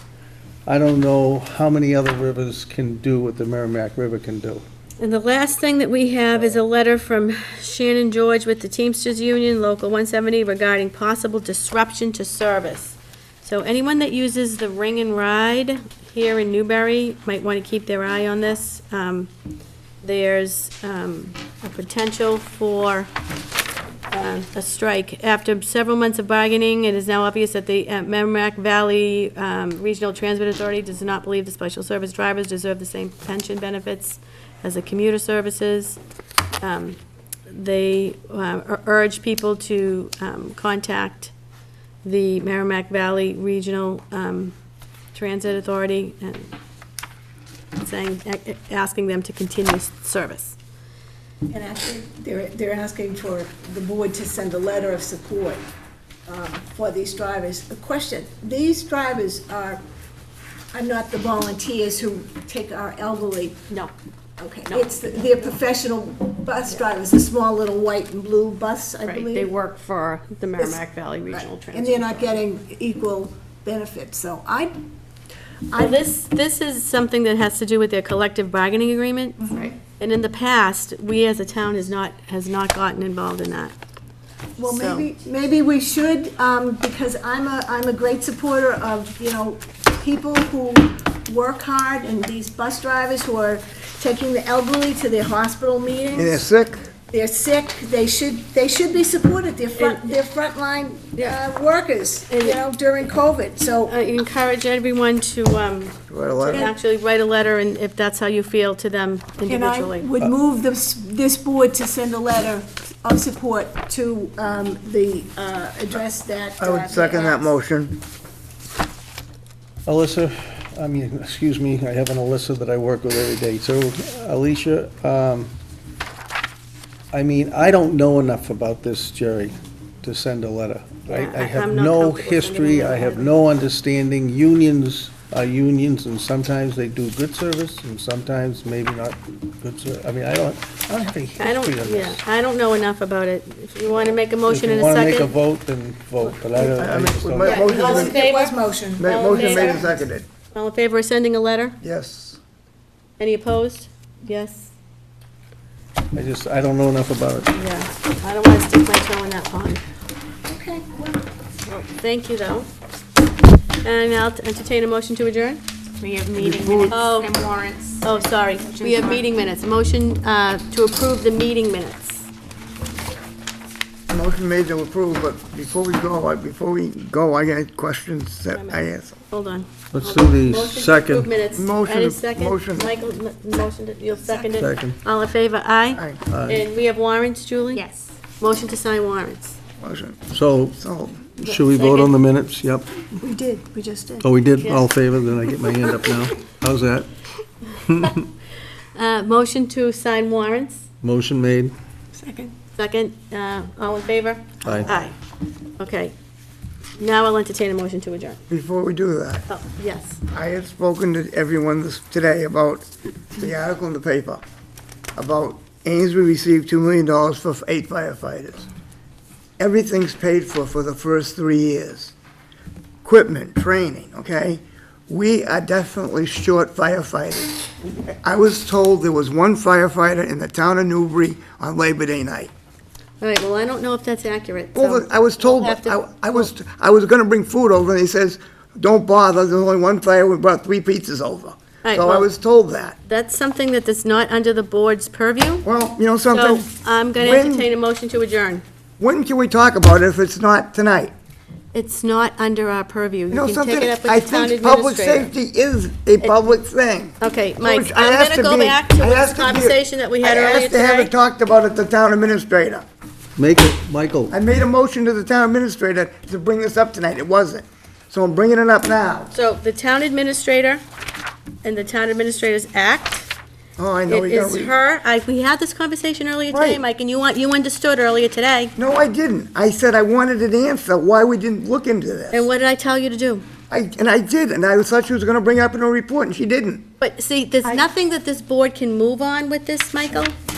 I don't know how many other rivers can do what the Merrimack River can do. And the last thing that we have is a letter from Shannon George with the Teamsters Union, Local 170, regarding possible disruption to service. So anyone that uses the Ring and Ride here in Newbury might want to keep their eye on this. Um, There's um, a potential for uh, a strike. After several months of bargaining, it is now obvious that the uh, Merrimack Valley um, Regional Transit Authority does not believe the special service drivers deserve the same pension benefits as the commuter services. Um, They uh, ur- urge people to um, contact the Merrimack Valley Regional um, Transit Authority and saying, asking them to continue service. And actually, they're, they're asking for the board to send a letter of support um, for these drivers. A question, these drivers are, are not the volunteers who take our elderly, No. okay? It's, the- they're professional bus drivers, the small little white and blue bus, I Right, believe. they work for the Merrimack Valley Right. Regional And they're Transit. not getting equal benefits, so I, Well, this, this is something that has to do with their collective bargaining agreement. Right. And in the past, we as a town has not, has not gotten involved in that. Well, So- maybe, maybe we should, um, because I'm a, I'm a great supporter of, you know, people who work hard and these bus drivers who are taking the elderly to their hospital meetings. They're sick, They're sick, they should, they should be supported, they're front, And- they're frontline, Yeah. uh, workers, you And- know, during COVID, so. I encourage everyone to, um, write a letter. actually write a letter and if that's how you feel to them And I individually. Uh, would move this, this board to send a letter of support to, um, the, uh, address that. I uh, would second that motion. Alyssa, I mean, excuse me, I have an Alyssa that I work with every day, so Alicia, um, I mean, I don't know enough about this, Jerry, to send a letter. Yeah, I, I I- have I'm not no comfortable sending history, another I have letter. no understanding. Unions are unions, and sometimes they do good service, and sometimes maybe not good ser, I mean, I don't, I don't have any I don't, history on yeah, this. I don't know enough about it. If you want to make a motion in a If you second. want to make a vote, then vote, but I don't, I Uh, just don't. My Yeah, motion all in is- It was favor? motion. Ma- All in Motion made favor? and seconded, All in favor of sending a letter? yes. Any opposed? Yes? I just, I don't know enough about it. Yeah. I don't want to stick my toe in that pond. Okay. Thank you, though. And I'll entertain a motion to adjourn? We have meeting minutes Oh. and warrants. Oh, sorry, we have meeting minutes. Motion uh, to approve the meeting minutes. Motion made to approve, but before we go, I- before we go, I got questions that I asked. Hold on. Let's Hold on. do the Motion to second. approve minutes. Motion, Any second? motion. Michael, m- motion, you'll second it? Second. All in favor, aye? Aye. And we have warrants, Julie? Yes. Motion to sign warrants. Motion, So, so, should we vote on the minutes? Yep. We did, we just did. Oh, we did, all Yes. favor, then I get my hand up now. How's that? Uh, Motion to sign warrants, Motion made. Second. second, uh, all in favor? Aye. Aye. Okay. Now I'll entertain a motion to adjourn. before we do that, Oh, yes. I had spoken to everyone this, today about the article in the paper, about Amesbury received two million dollars for eight firefighters. Everything's paid for for the first three years. Equipment, training, okay? We are definitely short firefighters. I was told there was one firefighter in the town of Newbury on Labor Day night. All right, well, I don't know if that's accurate, so- Well, I was told, We'll have to- I, I was, I was gonna bring food over, and he says, don't bother, there's only one fire, we brought three pizzas over. right, So I well- was told that. That's something that is not under the board's purview, Well, you know so something? I'm going to When- entertain a motion to adjourn. When can we talk about it if it's not tonight? It's not under our purview. You know You can something? take it up I with the town think public administrator. safety is a public thing. Okay, So Mike, it's- I I'm have going to go be- back to I have this be- conversation that we had I earlier asked to have it today. talked about at the town administrator. Make it, Michael, I made a motion to the town administrator to bring this up tonight, it wasn't. So I'm bringing it up now. So the town administrator and the town administrators act. Oh, I know It we got. is her, I, we had this conversation earlier today, Right. Mike, and you want, you understood earlier today. No, I didn't. I said I wanted an answer, why we didn't look into And this. what did I tell you to do? I, and I did, and I thought she was gonna bring it up in her report, and she didn't. But see, there's nothing that this board can move on with this, Michael.